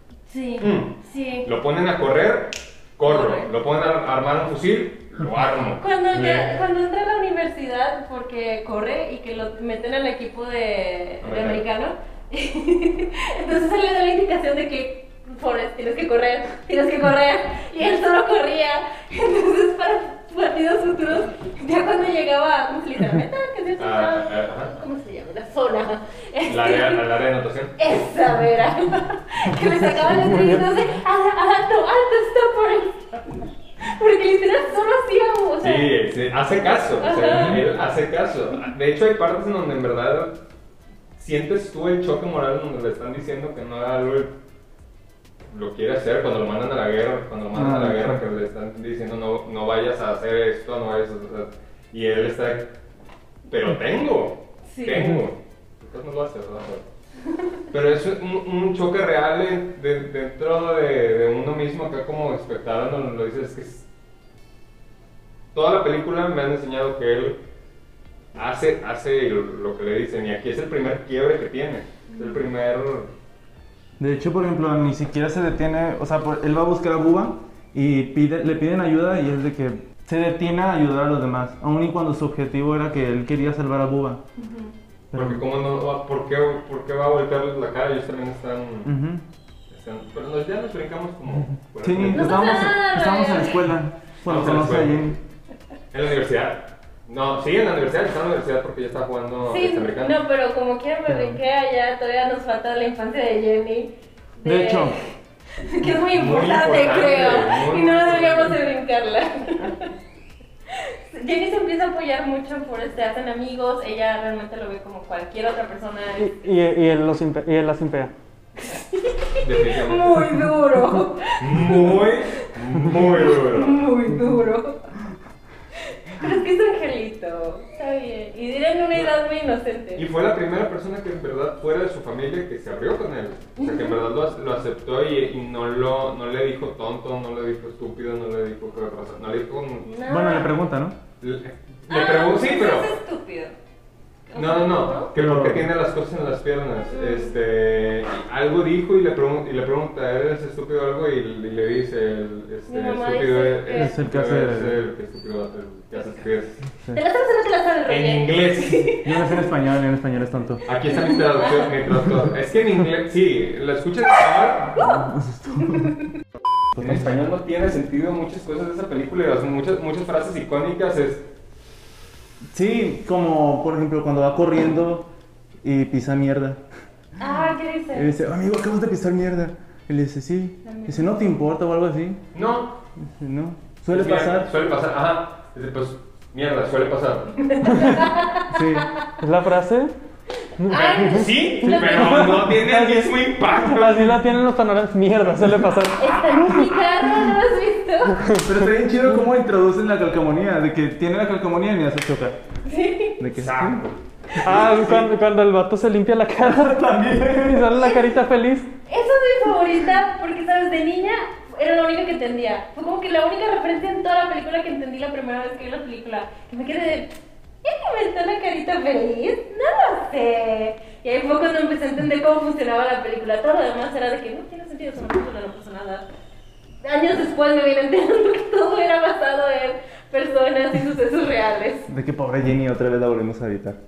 Sí, Mm. sí. lo ponen a correr, corro, Corre. lo ponen a armar un fusil, lo armo. Cuando, Le- ya- cuando entra a la universidad, porque corre y que lo meten al equipo de, de Americano. americano, entonces él le da la indicación de que Forrest, tienes que correr, tienes que correr, y él solo corría. Entonces, para partidos futuros, ya cuando llegaba a cumplir la meta, que se Ah, llama- ah, ajá. ¿cómo se llama? La zona. Este, La área, la área de anotación. Esa vera. que le sacaban las trillitas de "Ala, alto, alto, stop por Porque literal solo hacíamos. O Sí, sea, sí, hace caso, o sea, Ajá. él hace caso. De hecho, hay partes en donde en verdad sientes tú el choque moral en donde le están diciendo que no haga algo y lo quiere hacer cuando lo mandan a la guerra, cuando lo mandan a la Ah, guerra, que claro. le están diciendo no, no vayas a hacer esto, no vayas a hacer Y él está, pero tengo, Sí. tengo. Entonces no lo hace, ¿verdad? Pero es un, un choque real en- de- dentro de, de uno mismo, acá como espectador, donde lo dices que es- toda la película me han enseñado que él hace, hace lo que le dicen y aquí es el primer quiebre que tiene, es el primer... De hecho, por ejemplo, ni siquiera se detiene, o sea, por- él va a buscar a Bubba y pide, le piden ayuda y es de que se detiene a ayudar a los demás, aun y cuando su objetivo era que él quería salvar a Bubba. Pero- Porque como no, va- ¿por qué, por qué va a voltearles la cara? Ellos también están... Ujú. están- pero nos, ya nos brincamos como... por Sí, ejemplo, pasa estábamos, nada, estábamos en la güey. escuela cuando Estábamos conoce en la escuela. a Jim. En la universidad. No, sí, en la universidad, está en la universidad porque ya está jugando este Sí, americano. no, pero como quiera me brinquea ya, todavía nos falta la infancia de Jenny. De hecho. Que es muy importante, importante, creo. muy y no deberíamos importante. de brincarla. Jenny se empieza a apoyar mucho por este, hacen amigos, ella realmente lo ve como cualquier otra persona. es Y, y, y él, los impea- y él las impea. Definitivamente. Muy duro. Muy, muy duro. Muy duro. Pero es que es angelito. Está bien. Y dirán una edad muy inocente. Y fue la primera persona que en verdad fuera de su familia que se abrió con él. O sea, que en verdad lo, ac- lo aceptó y, y no, lo, no le dijo tonto, no le dijo estúpido, no le dijo retrasado, no le dijo... un- No. Bueno, le pregunta, ¿no? Le, le Ah, pregun- sí, eso pero... Es estúpido. No, no, no, que porque tiene las cosas en las piernas. Mm. Este, y algo dijo y le, pregun- y le pregunta, ¿eres estúpido o algo? Y, le- y le dice, el, este, Mi mamá estúpido dice es, que- Pues, Es el que hace- es el que estúpido hace, que hace estupidez. Te la sabes o no te la sabes, En Roger? inglés. Yo no sé en español, en español es tonto. Aquí está mi traductor, mi traductor. Es que en inglés, sí, la escuchas hablar. Pues En español no tiene sentido muchas cosas de esa película y las muchas, muchas frases icónicas es... Sí, como por ejemplo cuando va corriendo y pisa mierda. Ah, ¿qué dice? Y le dice, amigo, acabas de pisar mierda. Y le dice, sí. Y dice, no te importa o algo así. No, Pues Y dice, no. Suele Mira, pasar. Suele pasar, ajá. Dice, pues, mierda, suele pasar. Sí. ¿Es la frase? Ay, Sí, pero no tiene el mismo impacto. Así la tienen los panoramas. Mierda, suele pasar. Está complicado, ¿no lo has visto? Pero está bien chido cómo introducen la calcomanía. De que tiene la calcomanía y ni hace chocar. Sí. De que Exacto. Ah, cuando, cuando el vato se limpia la cara también. Y sale la carita feliz. Esa es mi favorita porque, ¿sabes? De niña era la única que entendía. Fue como que la única referencia en toda la película que entendí la primera vez que vi la película. Que me quedé de... ¿Ya que me está la carita feliz? No lo sé. Y ahí fue cuando empecé a entender cómo funcionaba la película. Todo lo demás era de que no tiene sentido, es una película, no pasa nada. Años después me vine enterando que todo era basado en personas y sucesos reales. De que pobre Jenny otra vez la volvemos a evitar.